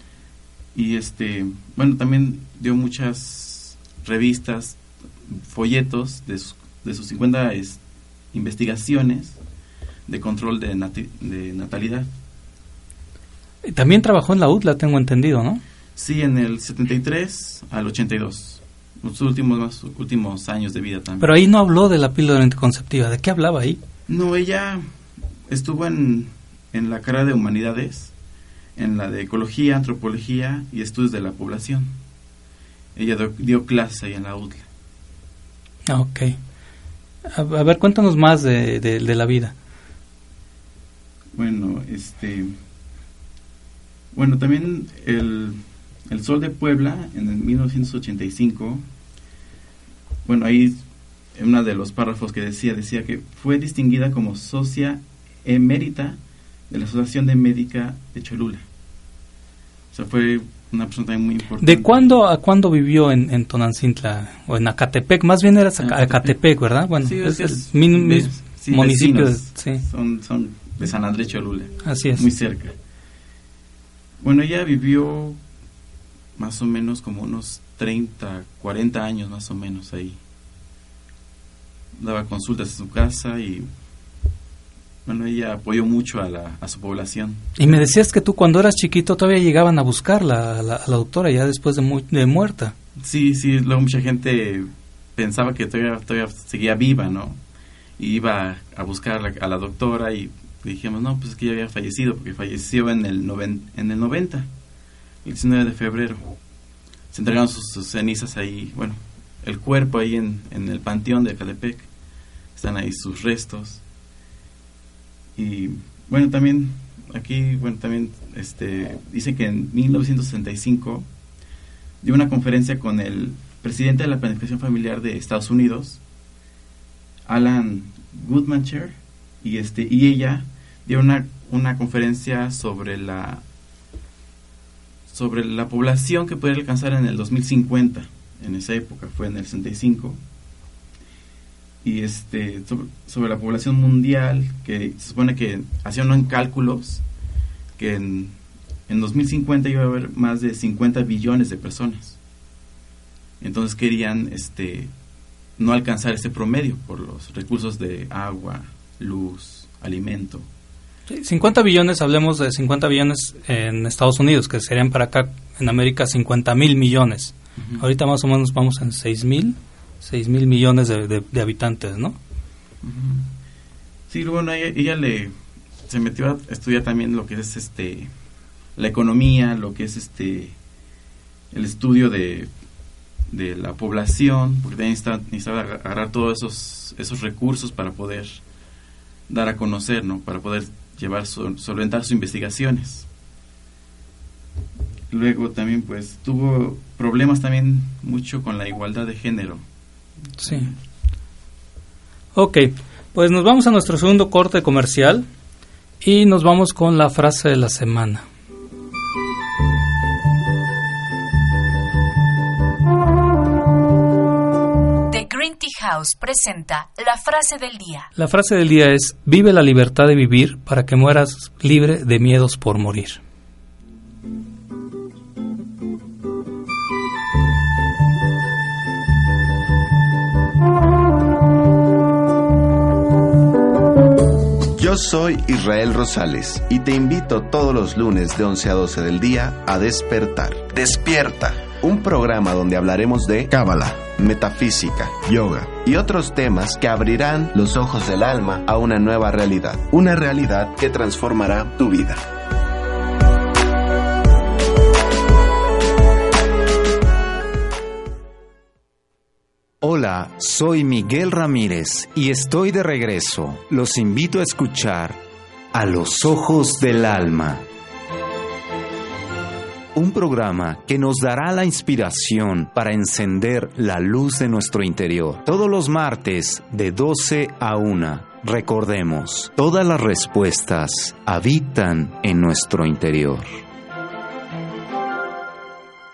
y este, bueno, también dio muchas revistas, folletos de sus, de sus 50 investigaciones de control de, de natalidad. También trabajó en la UTLA, tengo entendido, ¿no? Sí, en el 73 al 82. Los últimos, últimos años de vida también. Pero ahí no habló de la píldora anticonceptiva. ¿De qué hablaba ahí? No, ella estuvo en, en la carrera de humanidades, en la de ecología, antropología y estudios de la población. Ella dio, dio clases ahí en la UTLA. Ah, ok. A, a ver, cuéntanos más de, de, de la vida. Bueno, este bueno, también el, el Sol de Puebla, en el 1985, bueno, ahí en uno de los párrafos que decía, decía que fue distinguida como socia emérita de la Asociación de Médica de Cholula. O sea, fue una persona también muy importante. ¿De cuándo a cuándo vivió en, en Tonancintla o en Acatepec? Más bien era Acatepec, ¿verdad? Bueno, sí, es, es, es min, de, sí, municipio. Vecinos, sí. son, son de San Andrés Cholula. Así es. Muy cerca. Bueno, ella vivió más o menos como unos 30, 40 años más o menos ahí. Daba consultas en su casa y bueno, ella apoyó mucho a, la, a su población. Y me decías que tú cuando eras chiquito todavía llegaban a buscarla, a la, a la doctora, ya después de, muy, de muerta. Sí, sí, luego mucha gente pensaba que todavía, todavía seguía viva, ¿no? Y iba a buscar a la, a la doctora y dijimos, no, pues es que ya había fallecido, porque falleció en el, noven, en el 90, el 19 de febrero. Se entregaron sus, sus cenizas ahí, bueno, el cuerpo ahí en, en, el panteón de Catepec. Están ahí sus restos. Y bueno, también aquí, bueno, también este, dice que en 1965 dio una conferencia con el presidente de la planificación familiar de Estados Unidos, Alan Goodmancher, y este y ella dio una, una conferencia sobre la sobre la población que podría alcanzar en el 2050 en esa época fue en el 65 y este sobre, sobre la población mundial que se supone que hacían cálculos que en, en 2050 iba a haber más de 50 billones de personas entonces querían este no alcanzar ese promedio por los recursos de agua luz alimento 50 billones, hablemos de 50 billones en Estados Unidos, que serían para acá en América 50 mil millones. Uh -huh. Ahorita más o menos vamos en 6 mil, 6 mil millones de, de, habitantes, ¿no? Sí, bueno, ella, ella, le se metió a estudiar también lo que es este la economía, lo que es este el estudio de, de la población, porque también necesitaba, necesitaba agarrar todos esos, esos recursos para poder dar a conocer, ¿no? Para poder llevar su, solventar sus investigaciones. Luego también pues tuvo problemas también mucho con la igualdad de género. Sí. Ok, pues nos vamos a nuestro segundo corte comercial y nos vamos con la frase de la semana. Green Tea House presenta la frase del día. La frase del día es, vive la libertad de vivir para que mueras libre de miedos por morir. Yo soy Israel Rosales y te invito todos los lunes de 11 a 12 del día a despertar. Despierta, un programa donde hablaremos de Cábala, metafísica, yoga y otros temas que abrirán los ojos del alma a una nueva realidad, una realidad que transformará tu vida. Hola, soy Miguel Ramírez y estoy de regreso. Los invito a escuchar A los Ojos del Alma. Un programa que nos dará la inspiración para encender la luz de nuestro interior. Todos los martes de 12 a 1. Recordemos, todas las respuestas habitan en nuestro interior.